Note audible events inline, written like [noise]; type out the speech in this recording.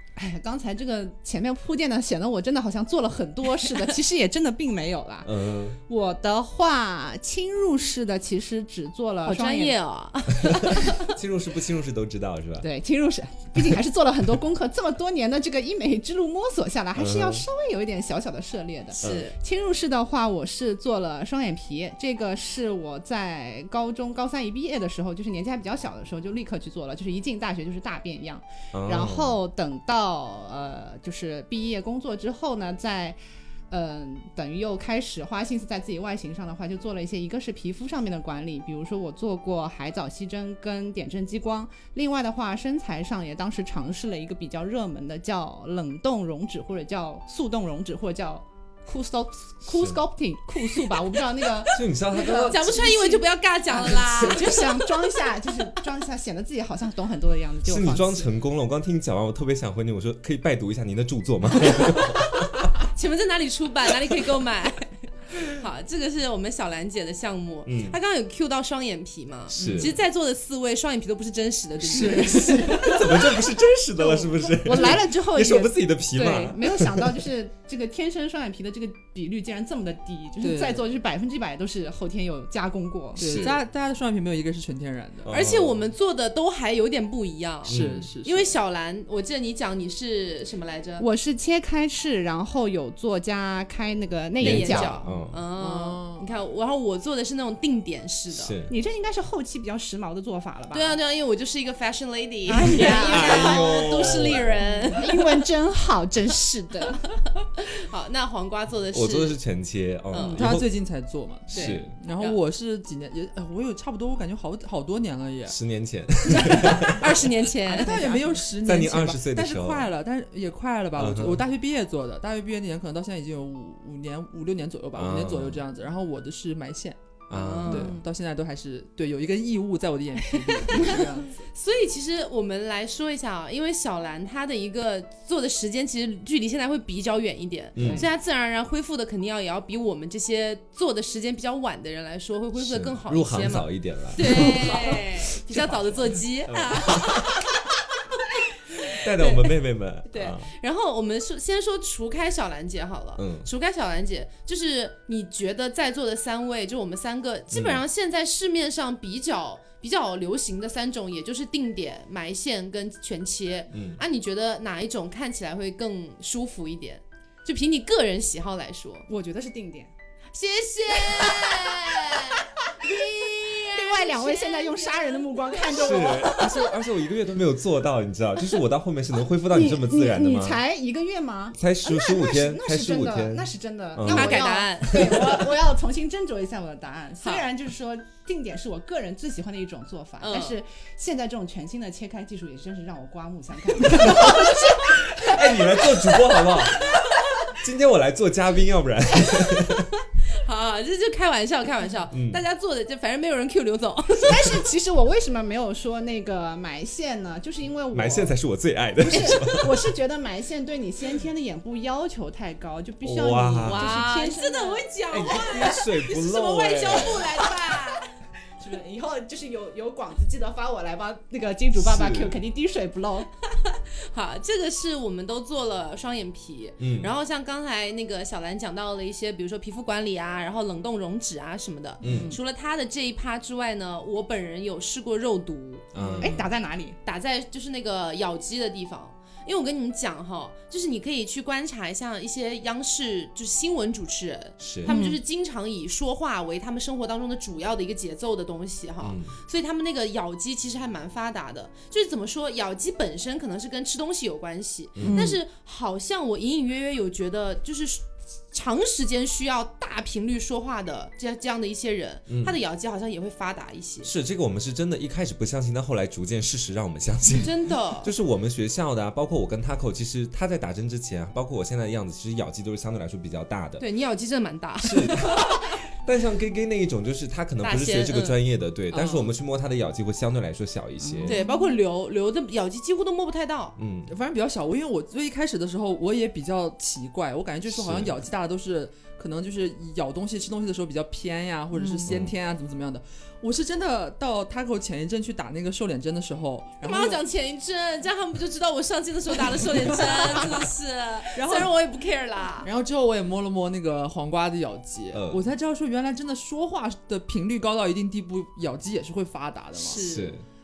哎呀，刚才这个前面铺垫呢，显得我真的好像做了很多似的，其实也真的并没有啦。嗯，我的话，侵入式的其实只做了好呃双专眼业哦，侵入式不侵入式都知道是吧？对，侵入式，毕竟还是做了很多功课，这么多年的这个医美之路摸索下来，还是要嗯稍微有一点小小的涉猎的。是侵入式的话，我是做了双眼皮，这个是我在高中高三一毕业的时候，就是年纪还比较小的时候就立刻去做了，就是一进大学就是大变样。哦然后等到呃，就是毕业工作之后呢，再嗯、等于又开始花心思在自己外形上的话，就做了一些，一个是皮肤上面的管理，比如说我做过海藻吸针跟点阵激光，另外的话身材上也当时尝试了一个比较热门的叫冷冻溶脂或者叫速冻溶脂或者叫。酷 stop 酷 sculpting 酷速吧，我不知道那个， [laughs] 就你知道他刚刚呃讲不出来英文就不要尬讲了 [laughs] 啦。就想装一下，就是装一下，显得自己好像懂很多的样子。结果是你放装弃成功了，我刚听你讲完，我特别想回你，我说可以拜读一下您的著作吗？ [laughs] 请问在哪里出版？哪里可以购 [laughs] 买？好，这个是我们小兰姐的项目。嗯她刚刚有 Q 到双眼皮嘛？是其实，在座的四位双眼皮都不是真实的，对不对？怎么这不是真实的了？是不是？我来了之后 [laughs] 也也是我们自己的皮对嘛，？嗯没有想到就是这个天生双眼皮的这个比率竟然这么的低，就是对在座就是百分之百都是后天有加工过。是对，大家大家的双眼皮没有一个是纯天然的，而且我们做的都还有点不一样，哦嗯是是，因为小兰，我记得你讲你是什么来着？我是切开式，然后有做加开那个内内眼眼角。角嗯，哦哦，你看，然后我做的是那种定点式的。是。你这应该是后期比较时髦的做法了吧？对啊，对啊，因为我就是一个 fashion lady，哎哎呦都市丽人。英文真好，真是 [laughs] 的。好，那黄瓜做的是，我做的是全切，嗯嗯，然他后最近才做嘛。对是然后我是几年也，呃我有差不多，我感觉好好多年了也，十年前，二十年前，倒也没有十年在你前吧20岁的但是时候快了，但是也快了吧？我觉嗯得哼我大学毕业做的，大学毕业那年可能到现在已经有五五年五六年左右吧，啊五年左右这样子。然后我的是埋线，啊，嗯对，到现在都还是对有一个异物在我的眼皮里这样子。所以其实我们来说一下啊，因为小兰她的一个做的时间其实距离现在会比较远一点，嗯所以她自然而然恢复的肯定要也要比我们这些做的时间比较晚的人来说会恢复的是更好入一些行嘛。早一 [laughs] 点了， [laughs] 嗯对，比较早的做鸡啊。带带我们妹妹们。对啊然后我们说，先说除开小兰姐好了。 [laughs] 嗯除开小兰姐，就是你觉得在座的三位，就我们三个，基嗯本上现在市面上比较比较流行的三种，也就是定点、埋线跟全切。嗯，啊，你觉得哪一种看起来会更舒服一点？就凭你个人喜好来说，我觉得是定点。谢 [laughs] 谢。另外两位现在用杀人的目光看着是，我。而且而且我一个月都没有做到，你知道，就是我到后面是能恢复到你这么自然的你吗你？才一个月吗？才十十五那天，那才是十真五的，天那，是真的。嗯那我他要改答案。对我， [laughs] 我要重新斟酌一下我的答案。虽然就是说定点是我个人最喜欢的一种做法，嗯但是现在这种全新的切开技术也真是让我刮目相 [laughs] 看。哎，你来做主播好不好？今天我来做嘉宾，要不然好好，这就开玩笑，开玩笑。嗯大家做的就反正没有人 Q 刘总。但是其实我为什么没有说那个埋线呢？就是因为我埋线才是我最爱的不。是，我是觉得埋线对你先天的眼部要求太高，就必须要你哇 [laughs] 就是天生真的很会讲 [laughs] 哎，你话，这滴水不 [laughs] 是什么漏外哎。交部来的吧？是不是？以后就是有有广子记得发我来吧，那个金主爸爸是 Q 肯定滴水不漏。好，这个是我们都做了双眼皮。 [laughs] 嗯然后像刚才那个小兰讲到了一些，比如说皮肤管理啊，然后冷冻溶脂啊什么的。嗯除了她的这一趴之外呢，我本人有试过肉毒，嗯哎，打在哪里？打在就是那个咬肌的地方。因为我跟你们讲哈，就是你可以去观察一下一些央视就是新闻主持人，是他们就是经常以说话为他们生活当中的主要的一个节奏的东西哈。嗯所以他们那个咬肌其实还蛮发达的。就是怎么说，咬肌本身可能是跟吃东西有关系，但是好像我隐隐约约有觉得，就是长时间需要大频率说话的这样这样的一些人，他的咬肌好像也会发达一 [laughs] 些，是这个，我们是真的一开始不相信，但后来逐渐事实让我们相信。真 [laughs] 的。就是我们学校的、啊，包括我跟 Taco，其实他在打针之前，啊包括我现在的样子，其实咬肌都是相对来说比较大的。对你咬肌真的蛮大，但像 Gay Gay 那一种，就是他可能不是学这个专业的，对。但是我们去摸他的咬肌会相对来说小一些。嗯对，包括刘刘的咬肌几乎都摸不太到，嗯，反正比较小。我因为我最一开始的时候我也比较奇怪，我感觉就是好像是咬肌大的都是可能就是咬东西吃东西的时候比较偏呀，或者嗯是先天啊、怎么怎么样的。我是真的到 Taco 前一阵去打那个瘦脸针的时候，然干嘛后要讲前一阵？这样他们不就知道我上镜的时候打了瘦脸针，真的是。虽然我也不 care 啦，然后之后我也摸了摸那个黄瓜的咬肌，嗯我才知道说原来真的说话的频率高到一定地步，咬肌也是会发达的嘛。是是。